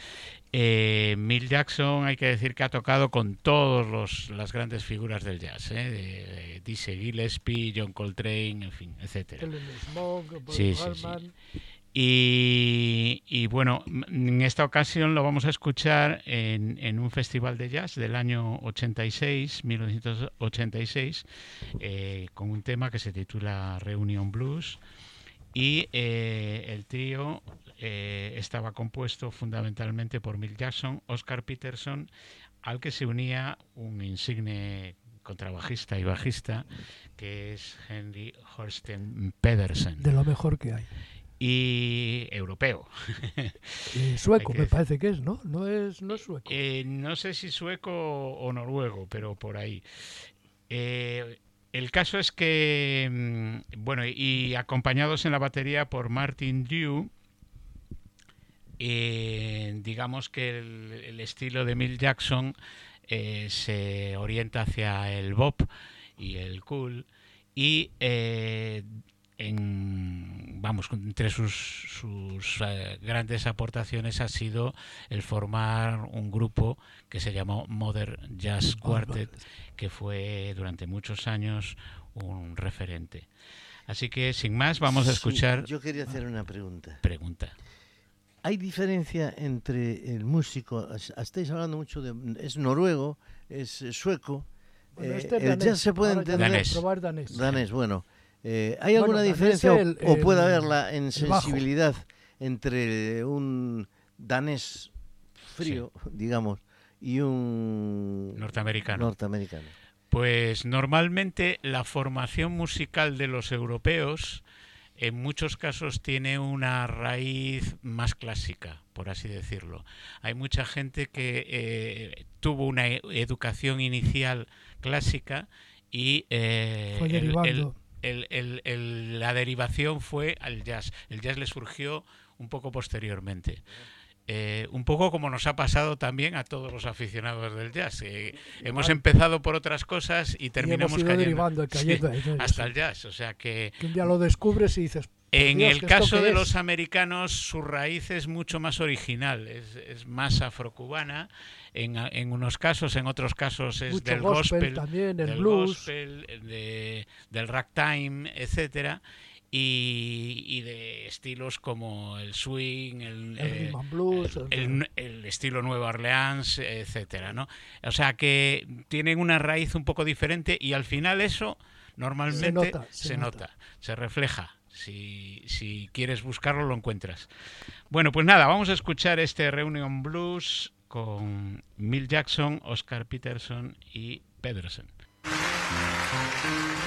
Eh, Mill Jackson hay que decir que ha tocado con todas las grandes figuras del jazz, ¿eh? de, de Dizzy Gillespie, John Coltrane, en fin, etcétera. Smoke, Sí, sí, sí. Y, bueno, en esta ocasión lo vamos a escuchar en, en un festival de jazz del año 86, 1986, eh, con un tema que se titula Reunion Blues. Y eh, el trío eh, estaba compuesto fundamentalmente por Mill Jackson, Oscar Peterson, al que se unía un insigne contrabajista y bajista que es Henry Horsten Pedersen de lo mejor que hay. Y europeo. Eh, sueco, me parece que es, ¿no? No es, no es sueco. Eh, no sé si sueco o noruego, pero por ahí. Eh, el caso es que, mm, bueno, y acompañados en la batería por Martin Dew, eh, digamos que el, el estilo de Mill Jackson eh, se orienta hacia el bop y el cool y eh, en, vamos entre sus, sus eh, grandes aportaciones ha sido el formar un grupo que se llamó Modern Jazz Quartet que fue durante muchos años un referente así que sin más vamos a Sí, escuchar yo quería hacer una pregunta. pregunta ¿Hay diferencia entre el músico? es- Estáis hablando mucho de. Es noruego, es sueco. Bueno, eh, este el danés. jazz se puede entender. Danés. probar danés. Danés, bueno. Eh, ¿Hay alguna diferencia o- el- o, puede el- haberla en bajo. sensibilidad entre un danés frío, digamos, y un norteamericano norteamericano? Pues normalmente la formación musical de los europeos en muchos casos tiene una raíz más clásica, por así decirlo. Hay mucha gente que eh, tuvo una e- educación inicial clásica y eh, Fue el- el- el- el- la derivación fue al jazz. El jazz le surgió un poco posteriormente. Eh, un poco como nos ha pasado también a todos los aficionados del jazz. Eh, hemos empezado por otras cosas y y terminamos hemos ido cayendo, derivando y Sí, cayendo hasta sí. el jazz. O sea que Que un día lo descubres y dices, en Dios, el ¿que esto caso de es? los americanos su raíz es mucho más original, es, es más afrocubana. En, en unos casos, en otros casos es mucho del gospel, gospel, también, el del blues. gospel, de- del ragtime, etcétera, y, y de estilos como el swing, el, el eh, blues. el, el estilo Nueva Orleans, etcétera, ¿no? O sea que tienen una raíz un poco diferente y al final eso normalmente Se nota, se se nota. nota, se refleja. Si, si quieres buscarlo, lo encuentras. Bueno, pues nada, vamos a escuchar este Reunion Blues con Mill Jackson, Oscar Peterson y Pedersen.